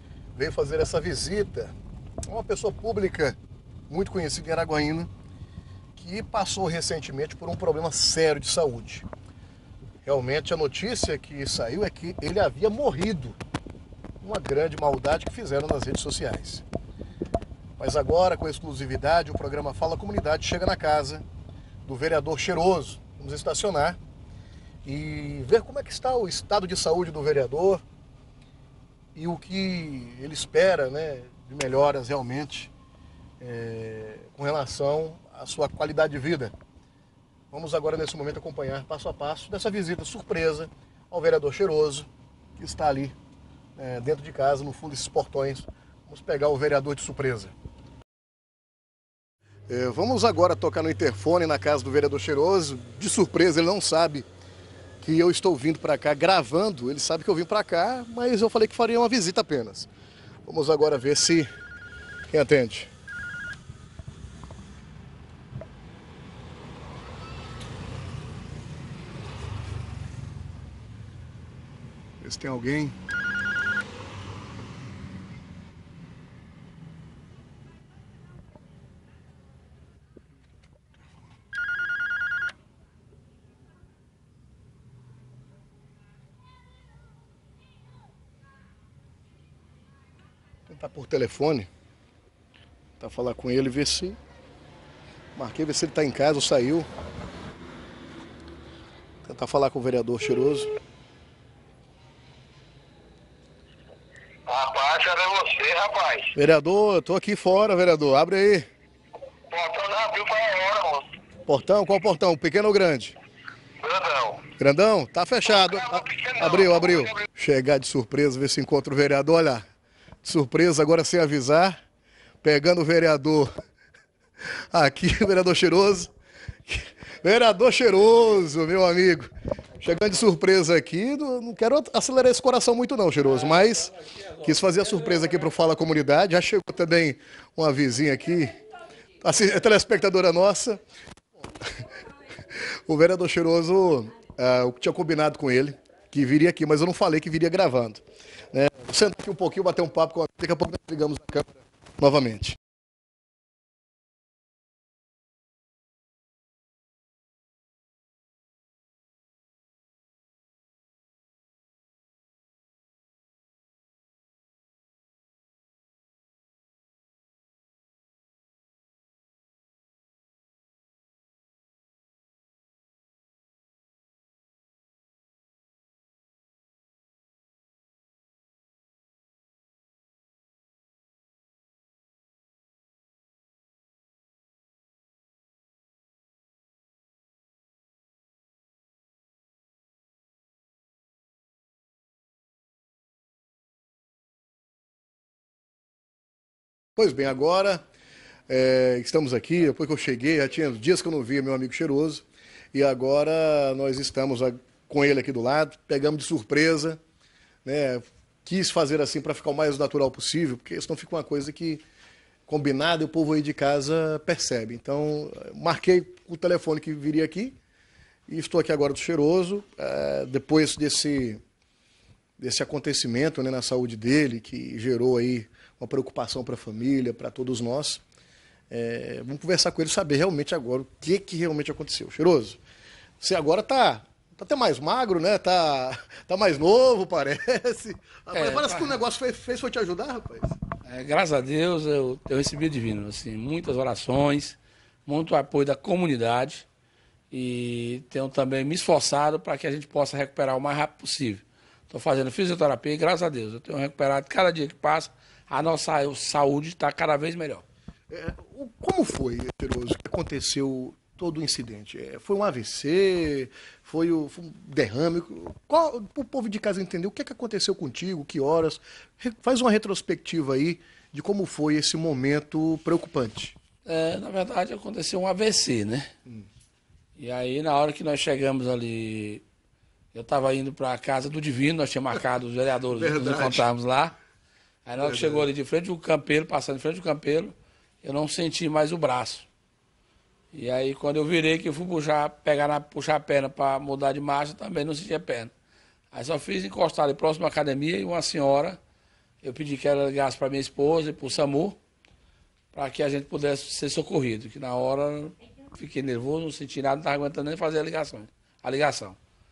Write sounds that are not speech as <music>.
veio fazer essa visita a uma pessoa pública muito conhecida em Araguaína que passou recentemente por um problema sério de saúde. Realmente a notícia que saiu é que ele havia morrido. Uma grande maldade que fizeram nas redes sociais. Mas agora, com exclusividade, o programa Fala Comunidade chega na casa do vereador Cheiroso. Vamos estacionar e ver como é que está o estado de saúde do vereador e o que ele espera né, de melhoras realmente é, com relação à sua qualidade de vida. Vamos agora, nesse momento, acompanhar passo a passo dessa visita surpresa ao vereador Cheiroso, que está ali é, dentro de casa, no fundo desses portões. Vamos pegar o vereador de surpresa. É, vamos agora tocar no interfone na casa do vereador Cheiroso. De surpresa, ele não sabe que eu estou vindo para cá gravando. Ele sabe que eu vim para cá, mas eu falei que faria uma visita apenas. Vamos agora ver se quem atende. Ver se tem alguém. Tentar por telefone. Tentar falar com ele, ver se. Marquei, ver se ele está em casa ou saiu. Tentar falar com o vereador cheiroso. Rapaz, cadê você, rapaz? Vereador, eu tô aqui fora, vereador. Abre aí. Portão não abriu pra hora, moço. Portão? Qual portão? Pequeno ou grande? Grandão. Grandão? Tá fechado. Não, não, não. Abriu, abriu. Abriu. Chegar de surpresa, ver se encontra o vereador. Olha, surpresa, agora sem avisar. Pegando o vereador aqui, o <laughs> vereador cheiroso. Vereador cheiroso, meu amigo. Chegando de surpresa aqui, não quero acelerar esse coração muito não, cheiroso, mas quis fazer a surpresa aqui para o Fala Comunidade. Já chegou também uma vizinha aqui, é telespectadora nossa. O vereador cheiroso, ah, eu tinha combinado com ele que viria aqui, mas eu não falei que viria gravando. Sentar aqui um pouquinho, bater um papo com a... Daqui a pouco nós ligamos a câmera novamente. Pois bem, agora é, estamos aqui, depois que eu cheguei, já tinha dias que eu não via meu amigo cheiroso, e agora nós estamos a- com ele aqui do lado, pegamos de surpresa, né? Quis fazer assim para ficar o mais natural possível, porque senão fica uma coisa que combinada e o povo aí de casa percebe. Então, marquei o telefone que viria aqui e estou aqui agora do cheiroso, eh, depois desse desse acontecimento né, na saúde dele, que gerou aí uma preocupação para a família, para todos nós. É, vamos conversar com ele, saber realmente agora o que, que realmente aconteceu. Cheiroso, você agora tá, tá até mais magro, né? Tá, <laughs> tá mais novo, parece. É, parece tá. que o negócio fez, fez foi te ajudar, rapaz. É, graças a Deus eu, eu recebi divino, assim, muitas orações, muito apoio da comunidade e tenho também me esforçado para que a gente possa recuperar o mais rápido possível. Estou fazendo fisioterapia e graças a Deus eu tenho recuperado cada dia que passa, a nossa saúde está cada vez melhor. É, como foi, Cheiroso, que aconteceu todo o incidente? É, foi um AVC? Foi, o, foi um derrame? Qual, o povo de casa entender o que, é que aconteceu contigo, que horas? Faz uma retrospectiva aí de como foi esse momento preocupante. É, na verdade aconteceu um AVC, né? E aí na hora que nós chegamos ali, eu estava indo para a casa do Divino, nós tínhamos marcado os vereadores, nos encontrarmos lá. Aí na hora que chegou ali de frente do campeiro, passando em frente do campeiro, eu não senti mais o braço. E aí quando eu virei que eu fui puxar, pegar na, puxar a perna para mudar de marcha, também não senti a perna. Aí só fiz encostar ali próximo à academia e uma senhora, eu pedi que ela ligasse para minha esposa e para o SAMU, para que a gente pudesse ser socorrido. Que na hora fiquei nervoso, não senti nada, não estava aguentando nem fazer a ligação. A ligação.